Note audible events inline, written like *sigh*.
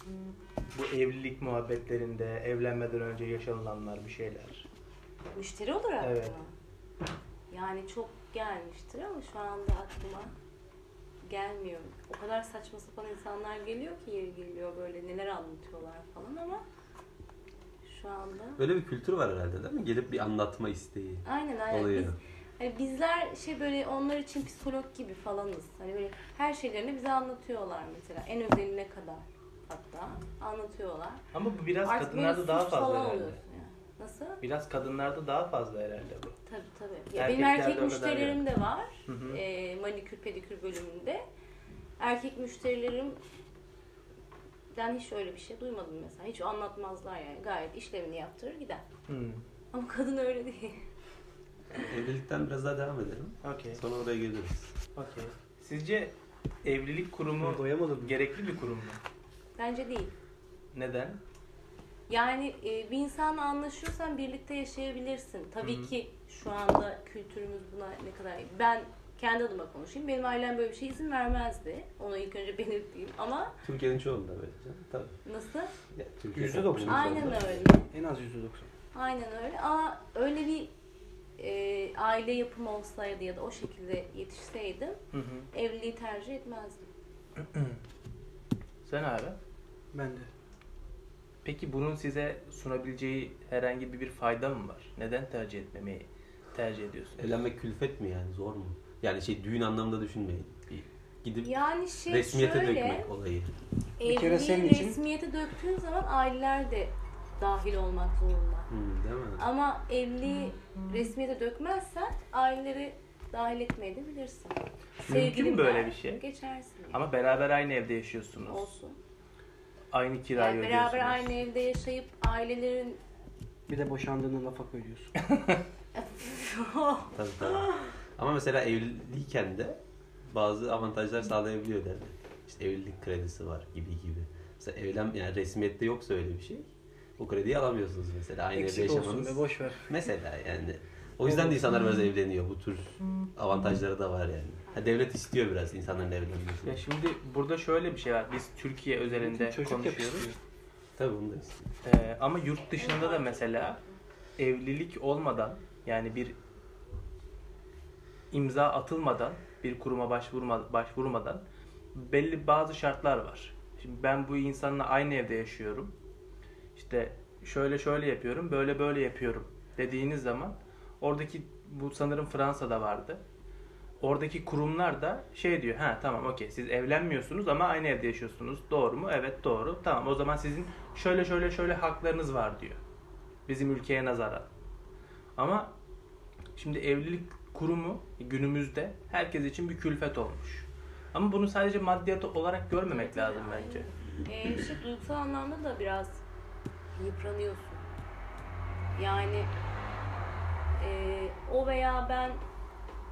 Bu evlilik muhabbetlerinde, evlenmeden önce yaşanılanlar bir şeyler. Müşteri olarak Evet. mı? Yani çok gelmiştir ama şu anda aklıma gelmiyor. O kadar saçma sapan insanlar geliyor ki yeri geliyor böyle neler anlatıyorlar falan ama şu anda Böyle bir kültür var herhalde değil mi? Gelip bir anlatma isteği aynen aynen oluyor. biz hani bizler şey böyle onlar için psikolog gibi falanız. Hani böyle her şeylerini bize anlatıyorlar mesela en özeline kadar hatta anlatıyorlar. Ama bu biraz Artık böyle kadınlarda daha suç fazla falan herhalde. oluyorsun yani. Nasıl? Biraz kadınlarda daha fazla herhalde bu. Tabii tabii. Ya benim Erkeklerde o erkek kadar müşterilerim de var. Hı hı. e, manikür pedikür bölümünde. Erkek müşterilerimden hiç öyle bir şey duymadım mesela. Hiç anlatmazlar yani. Gayet işlemini yaptırır gider. Hmm. Ama kadın öyle değil. *laughs* Evlilikten biraz daha devam edelim. Okey. Sonra oraya geliriz. Okey. Sizce evlilik kurumu Doyamadım. gerekli bir kurum mu? Bence değil. Neden? Yani e, bir insanla anlaşıyorsan birlikte yaşayabilirsin. Tabii Hı hı. ki şu anda kültürümüz buna ne kadar... Ben kendi adıma konuşayım. Benim ailem böyle bir şey izin vermezdi. Onu ilk önce belirteyim. Ama Türkiye'nin çoğunda böyle canım. Tabii. nasıl? Ya, Türkiye'de %90 bunun Aynen çoğunda. öyle. En az %90. Aynen öyle. Aa, öyle bir e, aile yapımı olsaydı ya da o şekilde yetişseydim Hı hı. evliliği tercih etmezdim. Sen abi. Ben de. Peki bunun size sunabileceği herhangi bir- bir fayda mı var? Neden tercih etmemeyi tercih ediyorsun? Evlenmek külfet mi yani zor mu? Yani şey düğün anlamında düşünmeyin. Bir gidip Yani şey resmiyete şöyle, dökmek olayı. Bir kere senin evliliği için- resmiyete döktüğün zaman aileler de dahil olmak zorunda. Hmm, değil mi? Ama evliliği resmiyete dökmezsen aileleri dahil etmeyi de bilirsin. Sevgilin böyle var, bir şey? Geçersin. yani. Ama beraber aynı evde yaşıyorsunuz. olsun. Aynı kirayı Yani ödüyorsunuz. beraber aynı evde yaşayıp ailelerin *laughs* Bir de boşandığında nafaka ödüyorsun. Tabii tabii. Ama mesela evliyken de bazı avantajlar sağlayabiliyor derler. İşte evlilik kredisi var gibi gibi. Mesela evlen yani resmiyette yoksa öyle bir şey. O krediyi alamıyorsunuz mesela aynı evde Eksik olsun be yaşamanız. boş ver. Mesela yani. O yüzden de insanlar biraz evleniyor. Bu tür avantajları da var yani. Ha, devlet istiyor biraz insanların Ya evlenmesini. şimdi burada şöyle bir şey var. Biz Türkiye özelinde Çocuk konuşuyoruz. yakışıyor. Tabii bunu da istiyor. Ee, ama yurt dışında da mesela evlilik olmadan yani bir imza atılmadan bir kuruma başvurma, başvurmadan belli bazı şartlar var. Şimdi ben bu insanla aynı evde yaşıyorum. İşte şöyle şöyle yapıyorum, böyle böyle yapıyorum dediğiniz zaman oradaki bu sanırım Fransa'da vardı. Oradaki kurumlar da şey diyor. Ha tamam okey siz evlenmiyorsunuz ama aynı evde yaşıyorsunuz. Doğru mu? Evet doğru. Tamam o zaman sizin şöyle şöyle şöyle haklarınız var diyor. Bizim ülkeye nazaran. Ama şimdi evlilik kurumu günümüzde herkes için bir külfet olmuş. Ama bunu sadece maddiyat olarak görmemek lazım bence. Ee, işte duygusal anlamda da biraz yıpranıyorsun. Yani e, o veya ben